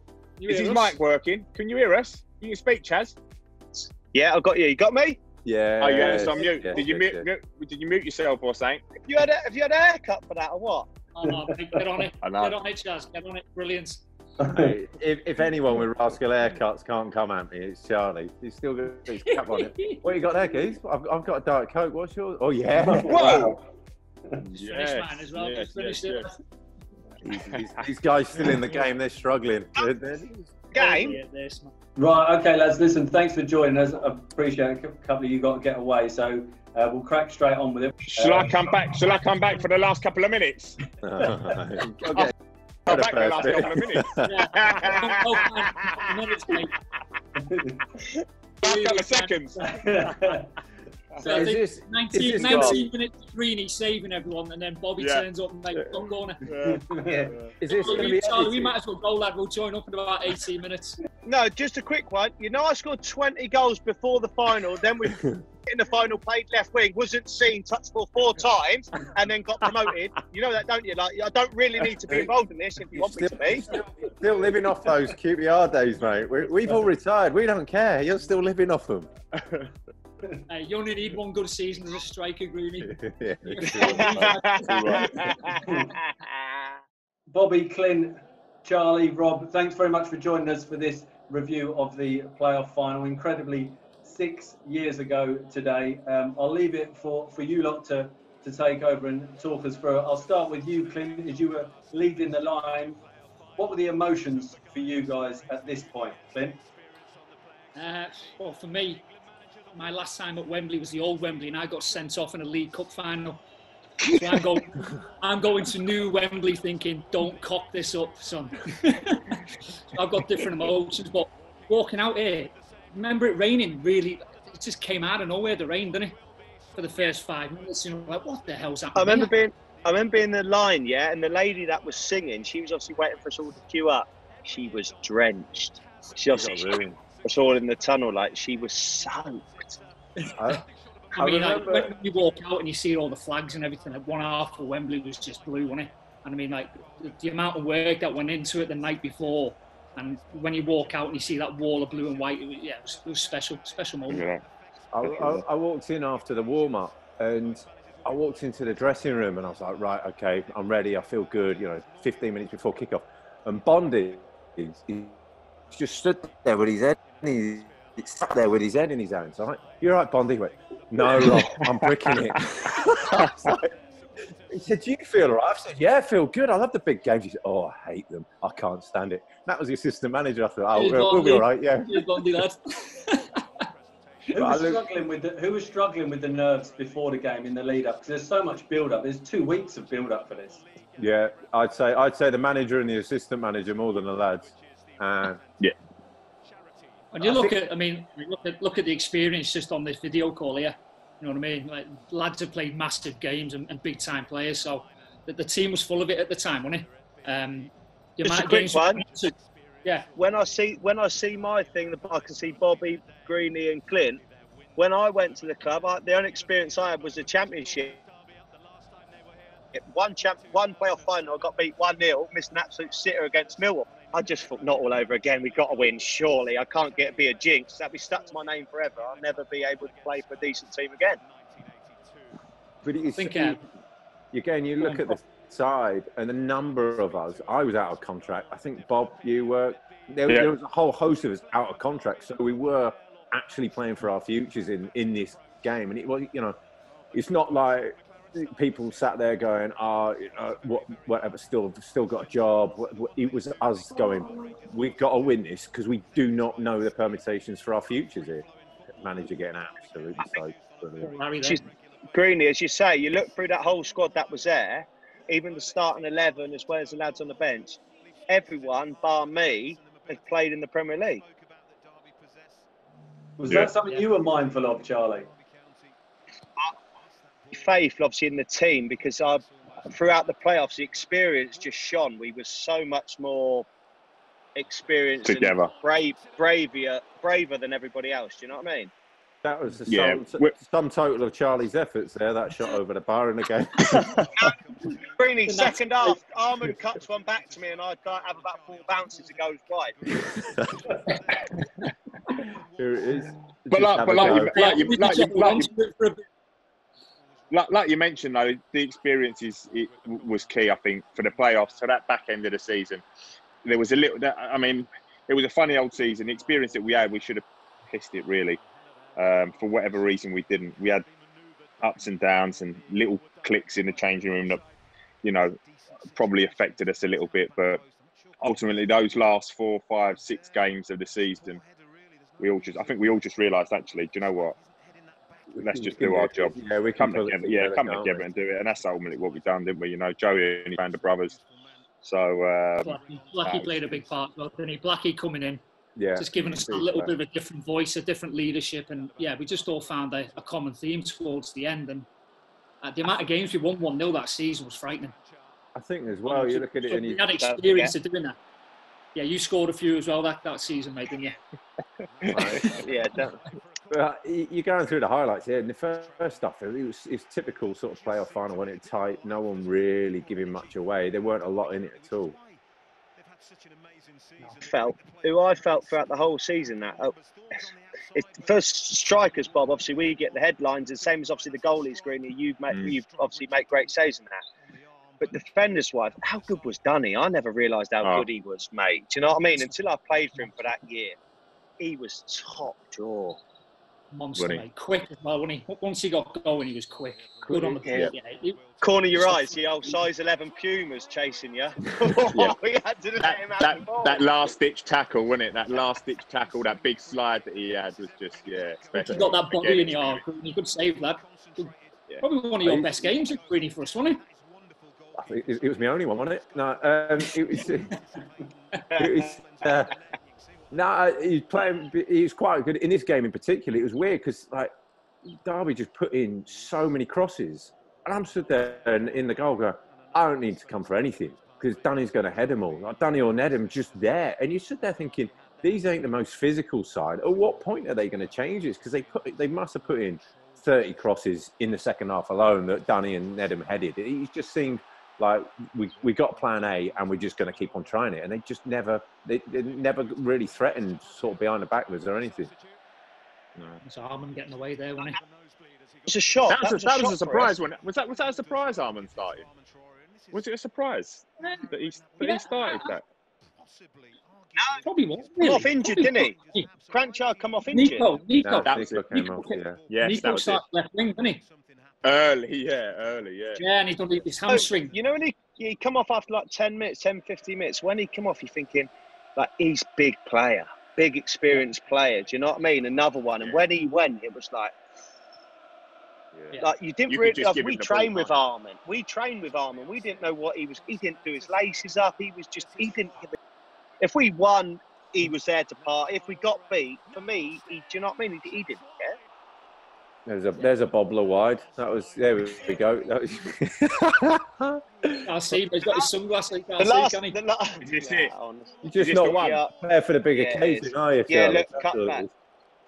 You Is his us? mic working? Can you hear us? You can speak, Chaz. Yeah, I got you. You got me? yeah. Oh, you had us on mute. yes, Did you yes, mute? yes. Did you mute yourself or something? Have you had a, have you had a haircut for that or what? Oh, no, get on it. I know. Get on it, Chaz. Get on it. Brilliant. Hey, if, if anyone with rascal haircuts can't come at me, it's Charlie. He's still got his cap on it. What you got there, Keith? I've, I've got a Diet Coke. What's yours? Oh, yeah. Whoa! Just finished as well. yes, Just finished yes, it. yes. These, these- these guys still in the game. They're struggling. They're- they're- Game? Yeah, this, man. Right. Okay, lads. Listen. Thanks for joining us. I appreciate a couple of you got to get away, so uh, we'll crack straight on with it. Shall I come back? Shall I come back for the last couple of minutes? Okay. Oh, Come back for the last couple of minutes. Yeah. Oh, man, couple of minutes, mate. Last couple seconds. So Is this- 19, is this 19 minutes to Greeny saving everyone, and then Bobby Yeah. turns up and makes a top corner. Yeah. Is this going to We, be Charlie, we might as well go, lad. We'll join up in about 18 minutes. No, just a quick one. You know, I scored 20 goals before the final. Then we in the final played left wing, wasn't seen, touched ball four times, and then got promoted. You know that, don't you? Like, I don't really need to be involved in this if you want me to be. Still, still living off those QPR days, mate. We, we've all retired. We don't care. You're still living off them. Uh, you only need one good season as a striker, Greeny. Bobby, Clint, Charlie, Rob, thanks very much for joining us for this review of the playoff final. Incredibly, six years ago today. Um, I'll leave it for, for you lot to, to take over and talk us through. I'll start with you, Clint, as you were leading the line. What were the emotions for you guys at this point, Clint? Uh, well, for me, my last time at Wembley was the old Wembley, and I got sent off in a League Cup final. So I'm going, I'm going to new Wembley thinking, don't cock this up, son. so I've got different emotions, but walking out here, remember it raining really, it just came out of nowhere, the rain, didn't it? For the first five minutes, you know, like, what the hell's happening? I remember here? being, I remember being in the line, yeah, and the lady that was singing, she was obviously waiting for us all to queue up. She was drenched. She obviously was all in the tunnel, like she was soaked. I, I mean, like, when you walk out and you see all the flags and everything, like one half of Wembley was just blue, wasn't it? And I mean, like the, the amount of work that went into it the night before, and when you walk out and you see that wall of blue and white, it was, yeah, it was, it was special, special moment. Yeah. I, I, I walked in after the warm up and I walked into the dressing room and I was like, right, okay, I'm ready. I feel good. You know, 15 minutes before kickoff. And Bondi, he, he just stood there with his head. He, he sat there with his head in his hands. I'm like, you're right, Bondi. He went, no, Rob, I'm bricking it. Like, He said, "Do you feel all right?" I said, "Yeah, I feel good. I love the big games." He said, "Oh, I hate them. I can't stand it." That was the assistant manager. I thought, "Oh, we'll, we'll be all right." Yeah. Cheers, Bondi, lad. Who was struggling with the Who was struggling with the nerves before the game in the lead up? Because there's so much build up. There's two weeks of build up for this. Yeah, I'd say I'd say the manager and the assistant manager more than the lads. And And you I look think- at, I mean, look at look at the experience just on this video call here. You know what I mean? Like lads have played massive games and, and big time players, so the, the team was full of it at the time, wasn't it? Um, Just a quick one. Yeah, when I see when I see my thing, I can see Bobby, Greeny, and Clint. When I went to the club, I, the only experience I had was the championship. One champ, one playoff final, I got beat one 0 missed an absolute sitter against Millwall. I just thought, not all over again. We've got to win, surely. I can't get be a jinx. That'll be stuck to my name forever. I'll never be able to play for a decent team again. but you, think, you, again, you look at the side and the number of us. I was out of contract. I think Bob, you were. There, Yeah. there was a whole host of us out of contract, so we were actually playing for our futures in in this game. And it was, you know, it's not like people sat there going, "Ah, uh, what, whatever, still, still got a job." What- what- It was us going, "We've got to win this because we do not know the permutations for our futures here." Manager getting absolutely so brilliant. Larry there. She's- Greeny, as you say, you look through that whole squad that was there, even the starting 11 as well as the lads on the bench, everyone, bar me, has played in the Premier League. Was Yeah. that something you were mindful of, Charlie? Faith, obviously, in the team because I, throughout the playoffs, the experience just shone. We were so much more experienced Together. and brave, braver, braver than everybody else. Do you know what I mean? That was the Yeah, sum, sum total of Charlie's efforts there. That shot over the bar in the game. Greeny, second half, Armand cuts one back to me, and I have about four bounces to go wide. Here it is. But Just like- but like you- like you- like you- like onto it for a bit. Like, like you mentioned though, the experience is it was key. I think for the playoffs, to that back end of the season, there was a little. I mean, it was a funny old season. The experience that we had, we should have pissed it really. Um, for whatever reason, we didn't. We had ups and downs and little clicks in the changing room that, you know, probably affected us a little bit. But ultimately, those last four, five, six games of the season, we all just. I think we all just realised actually, do you know what? Let's just do our job Yeah, we come pull together. Yeah, come together we? and do it. And that's ultimately what we've done, didn't we? You know, Joey and his band of brothers. So um, Blackie, Blackie played a big part, well, didn't he? Blackie coming in, Yeah, just giving us a little player. bit of a different voice, a different leadership, and yeah, we just all found a, a common theme towards the end. And uh, the amount of games we won one 0 that season was frightening. I think as well. You look at it and we you, had experience of doing that. Yeah, you scored a few as well that, that season, mate, didn't you? Yeah, don't- Well, you're going through the highlights here. And the first stuff, it was it's typical sort of playoff final when it tight. No one really giving much away. There weren't a lot in it at all. felt who I felt throughout the whole season that oh, it's first strikers, Bob. Obviously, we get the headlines, and same as obviously the goalies, Greeny. You make Mm. you obviously make great saves in that. But defenders wise, how good was Dunny? I never realised how Oh. good he was, mate. Do you know what I mean? Until I played for him for that year, he was top draw. Monster, Wasn't he? mate. Quick as well, wasn't he? Once he got going, he was quick. Good on the ball. Yeah. Yeah. he- Corner your eyes, the old size eleven Pumas chasing you. Yeah. we had to that, that, that last ditch tackle, wasn't it? That last ditch tackle, that big slide that he had was just yeah. If special. you got that body Again, in your arm, you could save that. Yeah. Probably one of your best games, really, for us, wasn't it? I think it, it was my only one, wasn't it? No, um, it was. it was uh, no, uh, he's playing. He's quite good in this game in particular. It was weird because like Derby just put in so many crosses, and I'm stood there and in the goal going, I don't need to come for anything because Danny's going to head them all. Like Danny or Nedum just there, and you stood there thinking these ain't the most physical side. At what point are they going to change this? Because they put they must have put in 30 crosses in the second half alone that Danny and Nedum headed. It just seemed like we, we got plan A and we're just going to keep on trying it. And they just never, they, they never really threatened sort of behind the backwards or anything. No. So Armand getting away there, wasn't he? It's a shot. That was, a, that was a shot for us. surprise. When was that? Was that a surprise? Armand started. Was it a surprise that he that Yeah. he started that? Probably was. Come Really. off injured, Probably didn't he? was. Kranjcar come off injured. Nico, Nico. No, that was Nico it. came Nico off, yeah. Yes, Nico that was it. left wing, didn't he? Early, yeah, early, yeah. Yeah, and he done his oh, hamstring. You know when he, he come off after like 10 minutes, 10, 15 minutes, when he come off, you're thinking, like, he's big player, big experienced player. Do you know what I mean? Another one. And Yeah. when he went, it was like, Yeah. like you didn't You really, like, we him trained with can't Armand. We trained with Armand. We didn't know what he was, he didn't do his laces up. He was just, he didn't give a, if we won, he was there to part. If we got beat, for me, he, do you know what I mean? He, he didn't care. There's a there's a bobbler wide. That was there we go. That was, I'll see, but he's got his sunglasses. I'll The see, last, can he? the last, Is this it? honest. You're just Just not the one? Yeah. there for the big Yeah, occasion, are you? Yeah, look, That's cut all back.